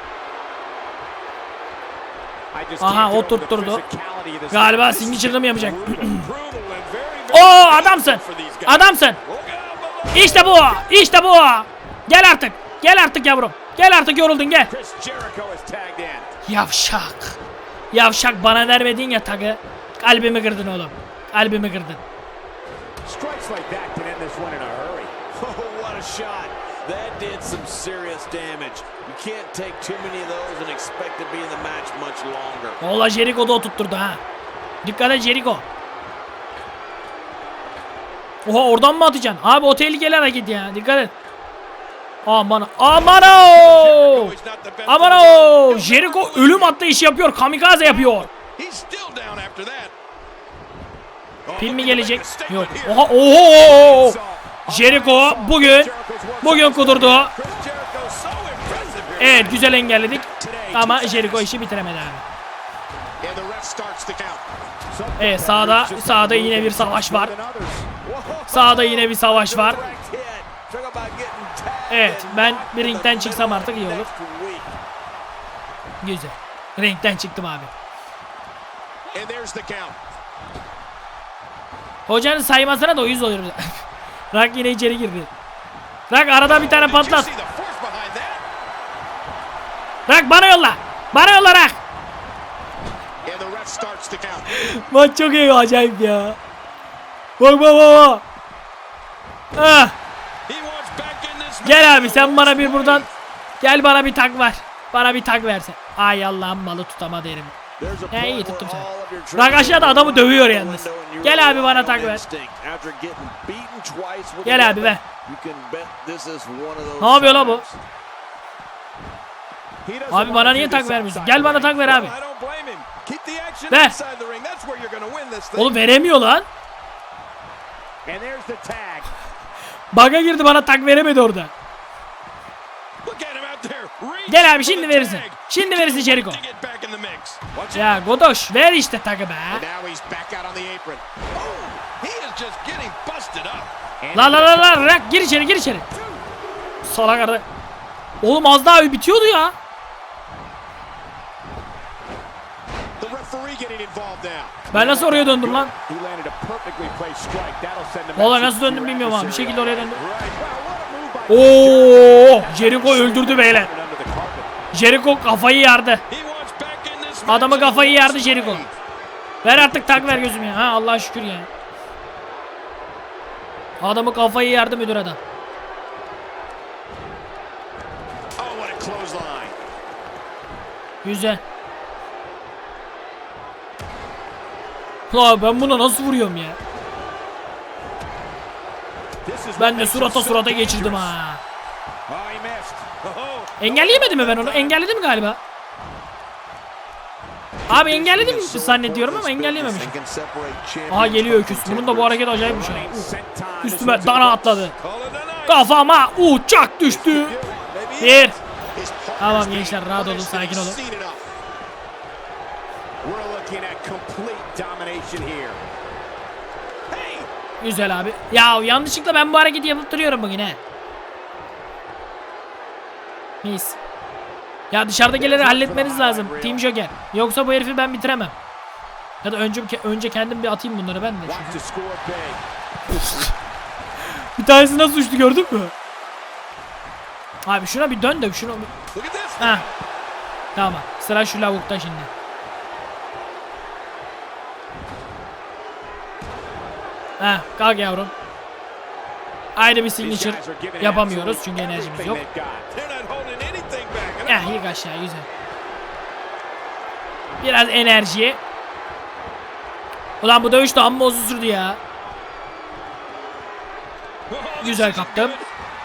Aha oturtturdu. Galiba signature mı yapacak? Oo adamsın. Adamsın. İşte bu. İşte bu. Gel artık. Gel artık yavrum. Gel artık yoruldun gel. Yavşak. Yavşak bana vermedin ya tagı. Kalbimi kırdın oğlum. Kalbimi kırdın. Strikes can't take too many of those and expect to be in the match much longer. Ola Jericho da oturtturdu ha. Dikkat et Jericho. Oha oradan mı atacaksın? Abi o tehlikeli hareket ya. Dikkat et. Aman aman o. Aman o. Jericho ölüm atlayışı yapıyor. Kamikaze yapıyor. Oh, Pil mi gelecek? Yok. Oha oho. Jericho bugün bugün kudurdu. Chris Jericho so impressive here. Evet güzel engelledik. Ama Jericho işi bitiremedi abi. Evet sağda sağda yine bir savaş var. Sağda yine bir savaş var. Evet ben bir in ringden çıksam artık iyi olur. Güzel. Ringden çıktım abi. Hocanın saymasına da uyuz oluyor. Rak yine içeri girdi. Rak arada bir tane patlat. see the force behind that? Rak bana yolla. Bana yolla Rak. Maç çok iyi acayip ya. Bak bak bak. Ah, gel abi sen bana bir buradan. Gel bana bir tak ver. Bana bir tak versen. Ay Allah'ım malı tutamadı a He, iyi tuttum seni. Bak aşağıda adamı dövüyor yalnız. Gel abi bana tak ver. Gel abi ver. Ne yapıyor la bu? Abi bana niye tak vermiyorsun? Gel bana tak ver abi. Ver. Oğlum veremiyor lan. Baga girdi bana tak veremedi orada. Gel abi, şimdi verirsin. Şimdi verirsin Jericho. Ya Godoş ver işte takı be. La la la la rak gir içeri gir içeri. Salak arada. Oğlum az daha bitiyordu ya. Ben nasıl oraya döndüm lan? He landed a perfectly placed strike. That'll send him Vallahi back nasıl döndüm bilmiyorum abi. Bir şekilde oraya döndüm. Oo, Jericho öldürdü beyler. Jericho kafayı yardı. Adamı kafayı yardı Jericho. Ver artık tak ver gözüm ya. Ha Allah'a şükür ya. Adamı kafayı yardı müdür adam. Oh. Güzel. La ben buna nasıl vuruyorum ya? Ben de surata surata geçirdim ha. Oh, Engelleyemedim mi ben onu? Engelledim galiba. Abi engelledim zannediyorum ama engelleyememişim. Aha geliyor öküz. Bunun da bu hareket acayip bir şey. Time. Üstüme dana atladı. Kafama uçak düştü. Bir. Tamam gençler, rahat olun, sakin olun. Looking at complete domination here. Hey, Güzel abi. Ya yanlışlıkla ben bu hareketi yapıp duruyorum bugün he. Mis. Ya dışarıdakileri halletmeniz lazım. Team Joker. Yoksa bu herifi ben bitiremem. Ya da önce önce kendim bir atayım bunları ben de. Bir tanesi nasıl uçtu gördün mü? Abi şuna bir dön de şunu. Heh. Tamam. Sıra şu lavukta şimdi. Heh kalk yavrum. Haydi bir signature yapamıyoruz çünkü enerjimiz yok. Heh yık aşağı güzel. Biraz enerji. Ulan bu dövüş de amma uzun sürdü ya. Güzel kaptım.